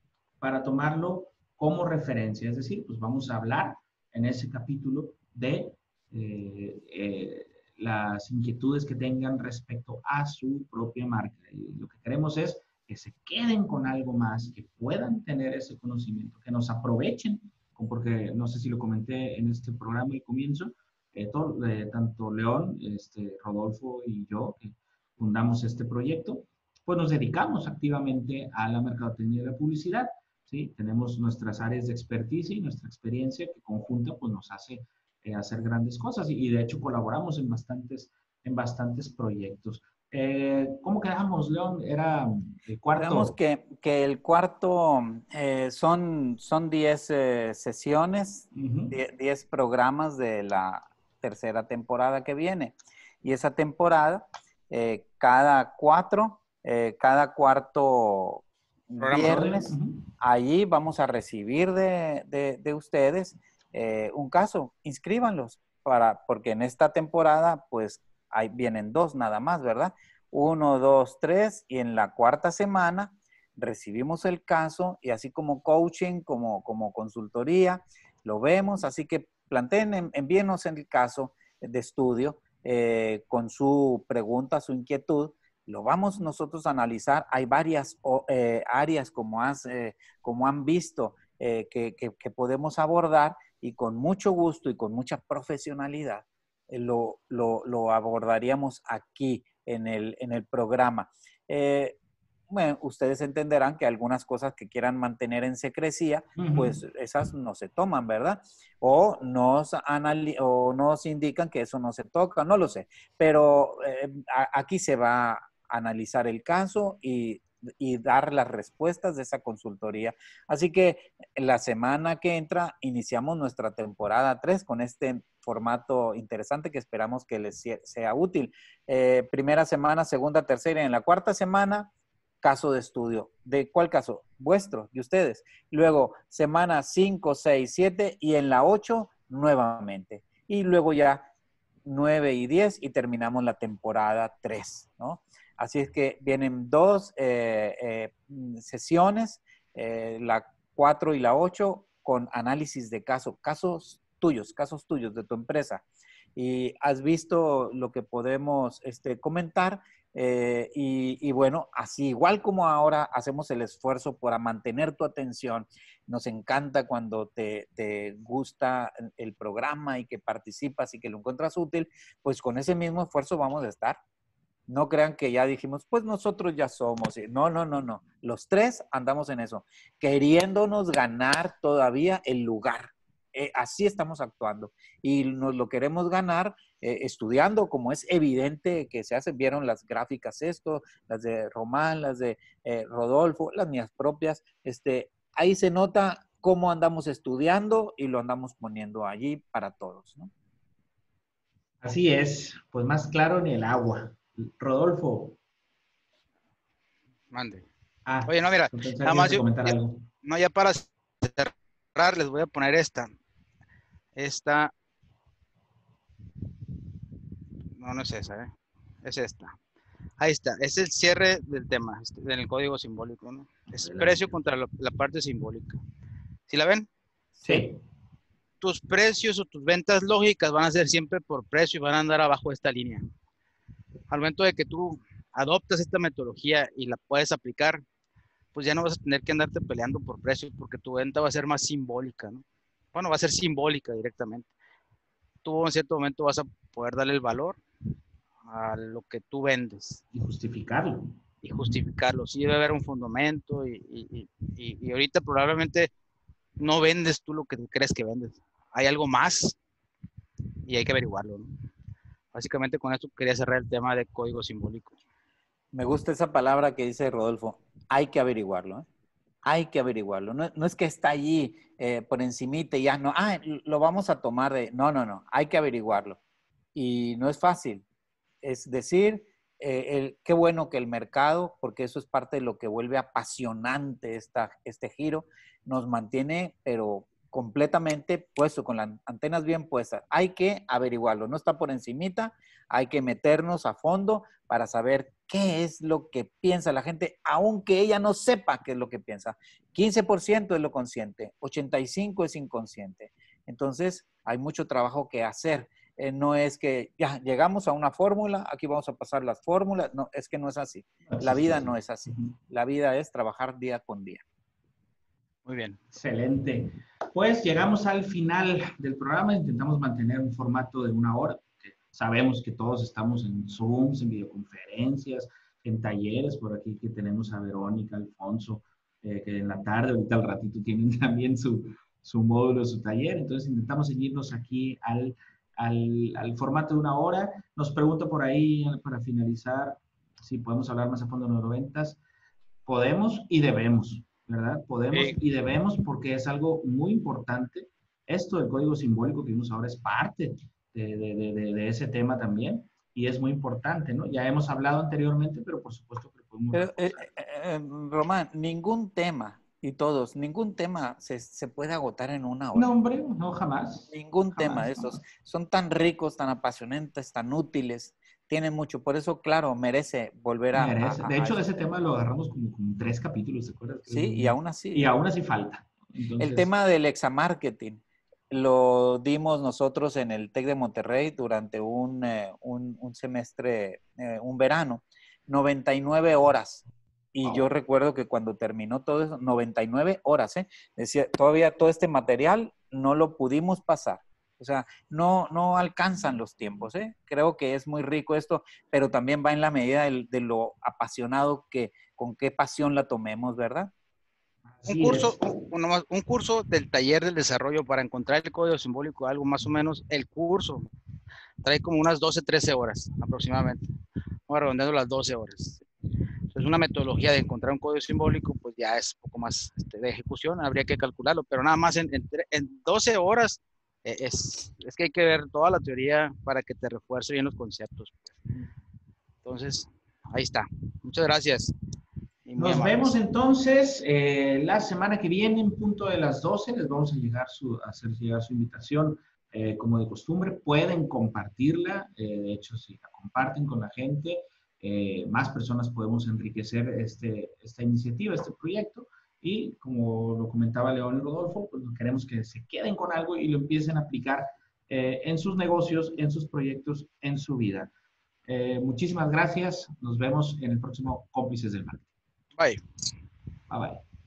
para tomarlo como referencia. Es decir, pues vamos a hablar en ese capítulo de eh, las inquietudes que tengan respecto a su propia marca. Y lo que queremos es que se queden con algo más, que puedan tener ese conocimiento, que nos aprovechen, porque no sé si lo comenté en este programa al comienzo, eh, tanto León, este, Rodolfo y yo, que fundamos este proyecto, pues nos dedicamos activamente a la mercadotecnia y la publicidad. ¿sí? Tenemos nuestras áreas de expertise y nuestra experiencia que conjunta pues, nos hace eh, hacer grandes cosas y, de hecho colaboramos en bastantes, en bastantes proyectos. Eh, ¿Cómo quedamos, León? Era el cuarto. Quedamos que, que el cuarto eh, son 10 sesiones, 10 programas de la tercera temporada que viene. Y esa temporada, cada cuatro, cada cuarto viernes, allí vamos a recibir de, de, de ustedes eh, un caso, inscríbanlos, para, porque en esta temporada, pues, ahí vienen dos nada más, ¿verdad? Uno, dos, tres, y en la cuarta semana recibimos el caso y así como coaching, como, como consultoría, lo vemos, así que planteen, envíenos en el caso de estudio eh, con su pregunta, su inquietud, lo vamos nosotros a analizar. Hay varias eh, áreas, como, como han visto, que, podemos abordar y con mucho gusto y con mucha profesionalidad eh, lo, lo, abordaríamos aquí en el, en el programa. Eh, bueno, ustedes entenderán que algunas cosas que quieran mantener en secrecía, pues esas no se toman, ¿verdad? O nos, o nos indican que eso no se toca, no lo sé. Pero eh, aquí se va a analizar el caso y y dar las respuestas de esa consultoría. Así que la semana que entra iniciamos nuestra temporada 3 con este formato interesante que esperamos que les sea útil. Eh, primera semana, segunda, tercera y en la cuarta semana, caso de estudio. ¿De cuál caso? Vuestro, de ustedes. Luego, semana 5, 6, 7 y en la 8 nuevamente. Y luego ya 9 y 10 y terminamos la temporada 3, ¿no? Así es que vienen dos eh, eh, sesiones, eh, la 4 y la 8, con análisis de caso, casos tuyos, casos tuyos de tu empresa. Y has visto lo que podemos este, comentar. y, bueno, así igual como ahora hacemos el esfuerzo para mantener tu atención, nos encanta cuando te, gusta el programa y que participas y que lo encuentras útil, pues con ese mismo esfuerzo vamos a estar no crean que ya dijimos, pues nosotros ya somos. No, no, no, no. Los tres andamos en eso, queriéndonos ganar todavía el lugar. Eh, así estamos actuando y nos lo queremos ganar eh, estudiando, como es evidente que se hacen. Vieron las gráficas esto, las de Román, las de eh, Rodolfo, las mías propias. Este, ahí se nota cómo andamos estudiando y lo andamos poniendo allí para todos. Así es, pues más claro ni el agua. Rodolfo. Mande. Ah, Oye, no, mira, nada más yo, no, ya para cerrar, les voy a poner esta. Esta. No, no es esa, ¿eh? Es esta. Ahí está. Es el cierre del tema, este, en el código simbólico, ¿no? Es precio contra la, la parte simbólica. ¿Sí la ven? Sí. Tus precios o tus ventas lógicas van a ser siempre por precio y van a andar abajo de esta línea al momento de que tú adoptas esta metodología y la puedes aplicar, pues ya no vas a tener que andarte peleando por precio porque tu venta va a ser más simbólica, ¿no? Bueno, va a ser simbólica directamente. Tú en cierto momento vas a poder darle el valor a lo que tú vendes. Y justificarlo. Y justificarlo. Sí debe haber un fundamento y, y, y, y ahorita probablemente no vendes tú lo que crees que vendes. Hay algo más y hay que averiguarlo. ¿no? Básicamente con esto quería cerrar el tema de código simbólico. Me gusta esa palabra que dice Rodolfo. Hay que averiguarlo. ¿eh? Hay que averiguarlo. No, es que está allí eh, por encimita y ya no. Ah, lo vamos a tomar de... No, no, no. Hay que averiguarlo. Y no es fácil. Es decir, eh, qué bueno que el mercado, porque eso es parte de lo que vuelve apasionante esta, este giro, nos mantiene, pero completamente puesto, con las antenas bien puestas. Hay que averiguarlo, no está por encimita, hay que meternos a fondo para saber qué es lo que piensa la gente, aunque ella no sepa qué es lo que piensa. 15% es lo consciente, 85% es inconsciente. Entonces, hay mucho trabajo que hacer. Eh, no es que ya llegamos a una fórmula, aquí vamos a pasar las fórmulas. No, es que no es así. La vida no es así. La vida es trabajar día con día. Muy bien. Excelente. Pues llegamos al final del programa. Intentamos mantener un formato de una hora. Sabemos que todos estamos en Zooms, en videoconferencias, en talleres. Por aquí que tenemos a Verónica, Alfonso, eh, que en la tarde, ahorita al ratito tienen también su, su módulo, su taller. Entonces intentamos seguirnos aquí al, al, al, formato de una hora. Nos pregunta por ahí, para finalizar, si podemos hablar más a fondo de los noventas. Podemos y debemos. ¿Verdad? Podemos y debemos porque es algo muy importante. Esto del código simbólico que vimos ahora es parte de, de, de, ese tema también y es muy importante, ¿no? Ya hemos hablado anteriormente, pero por supuesto que podemos... Pero, eh, eh, eh, Román, ningún tema, y todos, ningún tema se, se, puede agotar en una hora. No, hombre, no, jamás. Ningún tema de estos. Son tan ricos, tan apasionantes, tan útiles tiene mucho. Por eso, claro, merece volver a... de hecho, ese tema lo agarramos como, como tres capítulos, ¿te acuerdas? Sí, y aún así. Y aún así falta. El tema del examarketing lo dimos nosotros en el TEC de Monterrey durante un, eh, un, semestre, eh, un verano, 99 horas. Y yo recuerdo que cuando terminó todo eso, 99 horas, ¿eh? Decía, todavía todo este material no lo pudimos pasar. O sea, no, no alcanzan los tiempos. ¿eh? Creo que es muy rico esto, pero también va en la medida de, lo apasionado que, con qué pasión la tomemos, ¿verdad? Un curso, un, un, curso del taller del desarrollo para encontrar el código simbólico, algo más o menos, el curso trae como unas 12, 13 horas aproximadamente. Vamos redondeando las 12 horas. Es una metodología de encontrar un código simbólico, pues ya es un poco más este, de ejecución, habría que calcularlo, pero nada más en, en 12 horas es, es, que hay que ver toda la teoría para que te refuerce bien los conceptos. Entonces, ahí está. Muchas gracias. Nos vemos entonces eh, la semana que viene en punto de las 12. Les vamos a, llegar su, hacer llegar su invitación eh, como de costumbre. Pueden compartirla. Eh, de hecho, si la comparten con la gente, más personas podemos enriquecer este, esta iniciativa, este proyecto. Y como lo comentaba León y Rodolfo, pues queremos que se queden con algo y lo empiecen a aplicar eh, en sus negocios, en sus proyectos, en su vida. Eh, muchísimas gracias. Nos vemos en el próximo Cómplices del Marketing. Bye. Bye bye.